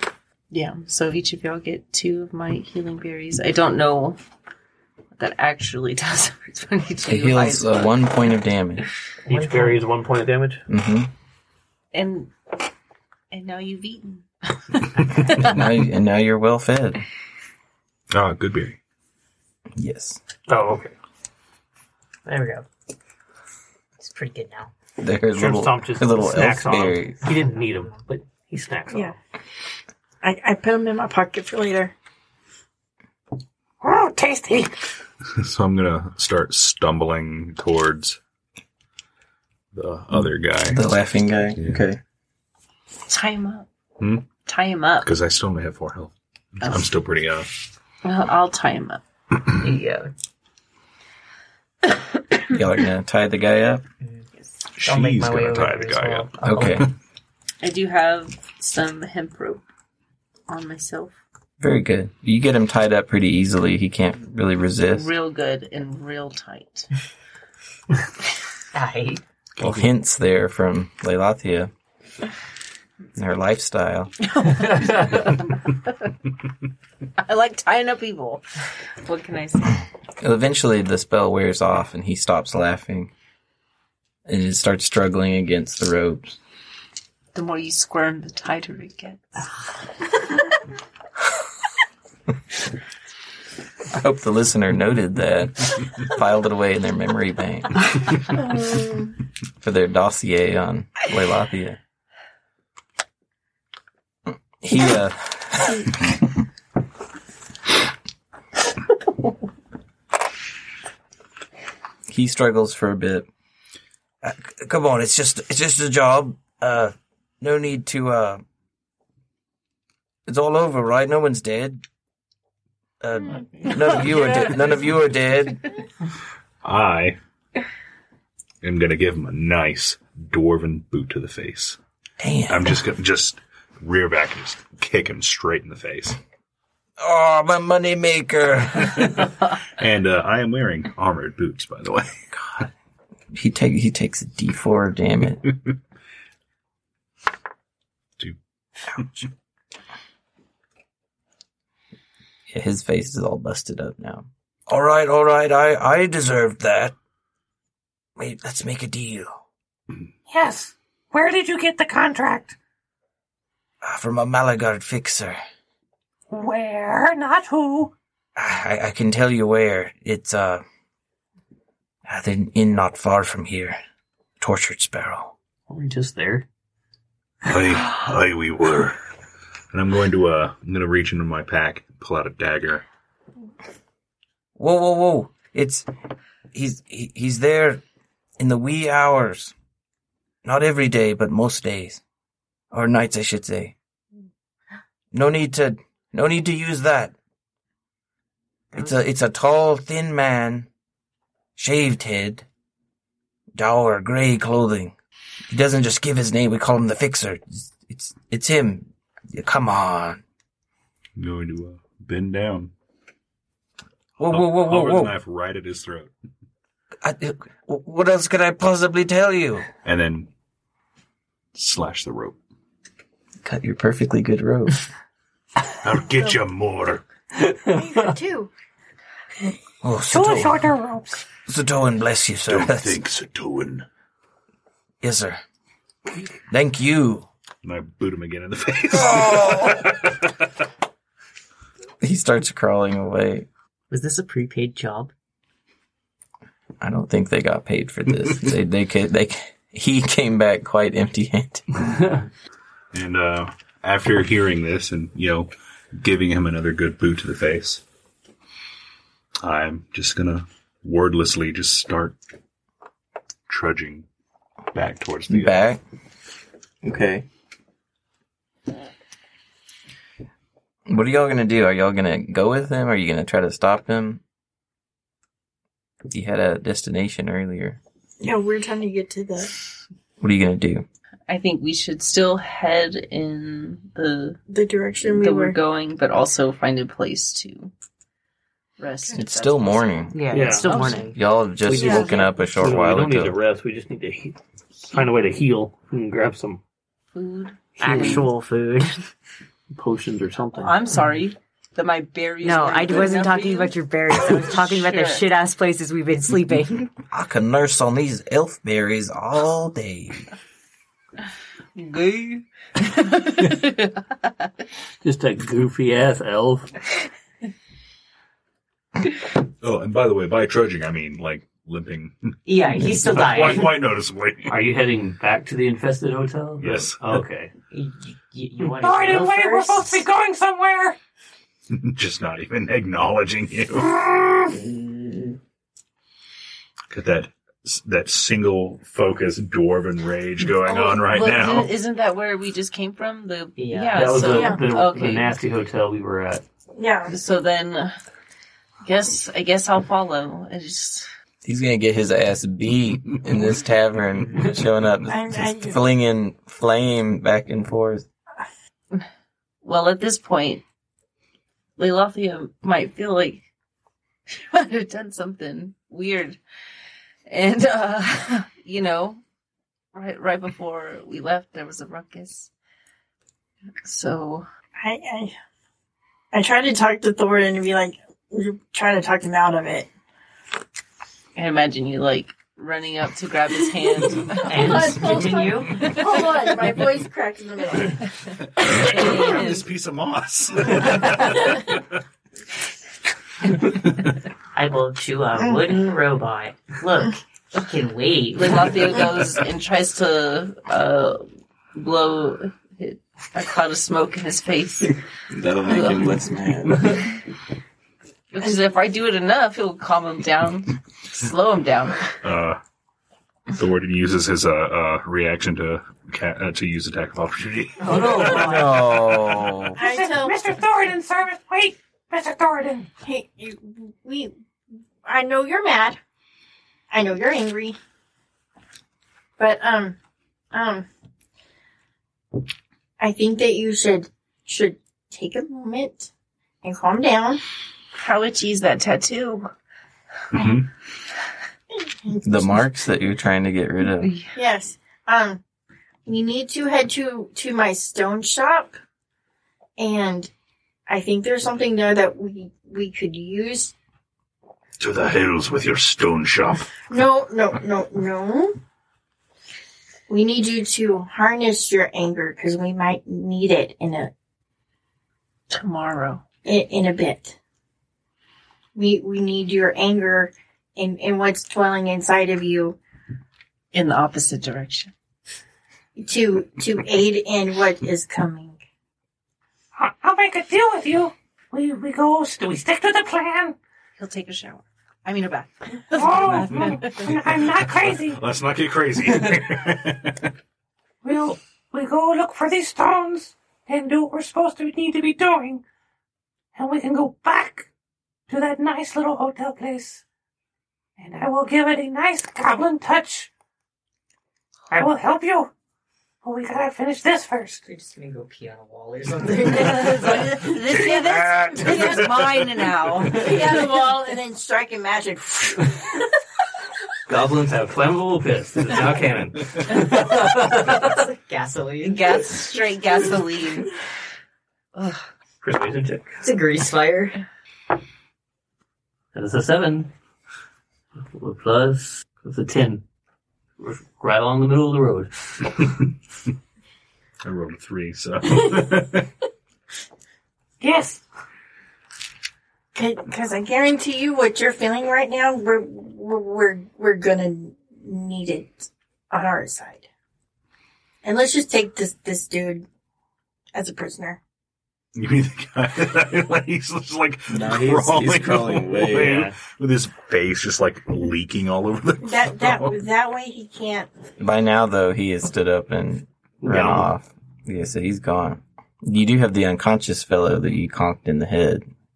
yeah. So each of y'all get two of my healing berries. I don't know what that actually does. It's funny to It heals eyes, uh, one point of damage. Each berry is one point of damage. hmm and and now you've eaten. now, you- and now you're well fed. Ah, good berry. Yes, Oh, okay. There we go. It's pretty good now. there's Shrimp little, Stomp just little elf snacks on 'em. berries. He didn't need them, but he snacks on Yeah. 'em. I, I put them in my pocket for later. Oh, tasty! So I'm gonna start stumbling towards the other The Mm-hmm. guy laughing guy. Yeah. Okay. Tie him up. Hmm? Tie him up. because I still only have four health. Oh. I'm still pretty uh. Well, I'll tie him up. There you go. Y'all are gonna tie the guy up. I'll make She's my way gonna over tie the as guy well. up. Oh, Okay. I do have some hemp rope on myself. Very good. You get him tied up pretty easily. He can't really resist. Real good and real tight. Aye. Well, hints there from Leilathia. and Her lifestyle. I like tying up people. What can I say? Eventually, the spell wears off and he stops laughing. And he starts struggling against the ropes. The more you squirm, the tighter it gets. I hope the listener noted that, filed it away in their memory bank for their dossier on Leilathia. He, uh. he struggles for a bit. Uh, c- come on, it's just it's just a job. Uh, no need to. Uh, it's all over, right? No one's dead. Uh, none of you are de- none of you are dead. I am gonna give him a nice dwarven boot to the face. Damn. I'm just gonna just rear back and just kick him straight in the face. Oh, my moneymaker. And uh, I am wearing armored boots, by the way. he take he takes a D four. Damn it. Two. Yeah, his face is all busted up now. All right, all right. I I deserved that. Wait, let's make a deal Yes. Where did you get the contract? Ah, from a Malagard fixer. Where, not who. Ah, I, I can tell you where. It's uh, at an inn not far from here. Tortured Sparrow. Aren't we just there? Aye, aye, we were. And I'm going to uh, I'm gonna reach into my pack, pull out a dagger. Whoa, whoa, whoa! It's he's he, he's there in the wee hours. Not every day, but most days, or nights, I should say. No need to, no need to use that. It's a it's a tall, thin man, shaved head, dour gray clothing. He doesn't just give his name. We call him the Fixer. It's it's, it's him. Yeah, Come on. I'm going to uh, bend down. Whoa, whoa, whoa, whoa, Hover the whoa! knife right at his throat, I, what else could I possibly tell you? and then slash the rope. cut your perfectly good rope. I'll get you more. You got two. Oh, Two Satoan, shorter ropes. Satoan bless you, sir. Don't That's- think so, doing. Yes, sir. Thank you. And I boot him again in the face. Oh. He starts crawling away. Was this a prepaid job? I don't think they got paid for this. they, they, ca- they, ca- he came back quite empty-handed. And uh, after hearing this and, you know, giving him another good boot to the face, I'm just going to wordlessly just start trudging back towards the Back. Okay. What are y'all gonna do? Are y'all gonna go with him? Are you gonna try to stop him? You had a destination earlier. Yeah, we're trying to get to the What are you gonna do? I think we should still head in the the direction we that were we're going, but also find a place to rest. if that's It's still possible. morning. Yeah, Yeah. it's still Oh, morning. Y'all have just We just- woken up a short we while don't need to ago. rest. We just need to he- find a way to heal and grab some Food. Actual food. potions or something. Oh, I'm sorry that my berries. No, weren't I good wasn't enough for talking you. about your berries. I was talking about the Sure. shit ass places we've been sleeping. I can nurse on these elf berries all day. Gay. Just a goofy ass elf. Oh, and by the way, by trudging, I mean like limping yeah, he's still quite, dying. quite noticeably. Are you heading back to the infested hotel? Yes. Okay. You, you, you want By to the go way, we're supposed first? to be going somewhere. Just not even acknowledging you. Got that that single focus dwarven rage Oh, going on right Well, now. isn't- Isn't that where we just came from? The Yeah. that was so, the, yeah. the, the okay. nasty hotel we were at. Yeah. So then, uh, guess I guess I'll follow. I just He's gonna get his ass beat in this tavern. Just showing up, I'm- I'm- just flinging flame back and forth. well at this point, Leilothia might feel like she might have done something weird, and uh, you know, right right before we left, there was a ruckus. So I, I I tried to talk to Thorin and be like try to talk him out of it. I imagine you like running up to grab his hand. And continue. Hold on, my voice cracked in the middle. Grab this piece of moss. I will chew a wooden robot. Look, he can wave. Lafayette goes and tries to uh, blow hi- a cloud of smoke in his face. That'll make him less mad. Because if I do it enough, it'll calm him down, slow him down. uh, Thorin uses his uh, uh, reaction to ca- uh, to use attack of opportunity. Oh, No. I Mr. tell Mr. Thorin, service. Wait, Mr. Thorin. hey, you, we I know you're mad. I know you're angry. But um um I think that you should should take a moment and calm down. How itchy is that tattoo? The marks that you're trying to get rid of. Yes. Um, you need to head to to my stone shop, and I think there's something there that we we could use. To the hills with your stone shop. No, no, no, no. We need you to harness your anger because we might need it in a Tomorrow. in, in a bit. We we need your anger and and what's dwelling inside of you In the opposite direction. to to aid in what is coming. I- I'll make a deal with you. We we go. Do we stick to the plan? He'll take a shower. I mean, a bath. Oh, mm, I'm not crazy. Let's not get crazy. We'll we go look for these stones and do what we're supposed to need to be doing, and we can go back to that nice little hotel place. And I will give it a nice goblin touch. I will help you. But we gotta finish this first. You're just gonna go pee on a wall or something. this, this, this is mine now. Yeah, the wall and then striking magic. Goblins have flammable piss. This is now canon. Gasoline. Gas, straight gasoline. Ugh. Persuasion check. It's a grease fire. That is a seven. Plus, it's a ten. We're right along the middle of the road. I rolled a three, so Yes. Because I guarantee you, what you're feeling right now, we're we're we're, we're gonna need it on our side. And let's just take this this dude as a prisoner. you mean the guy that like, he's just like No, he's- he's crawling, crawling away way out. with his face just like leaking all over the That that ground. that way he can't. By now, though, he has stood up and run Gone. off. Yeah, so he's gone. You do have the unconscious fellow that you conked in the head.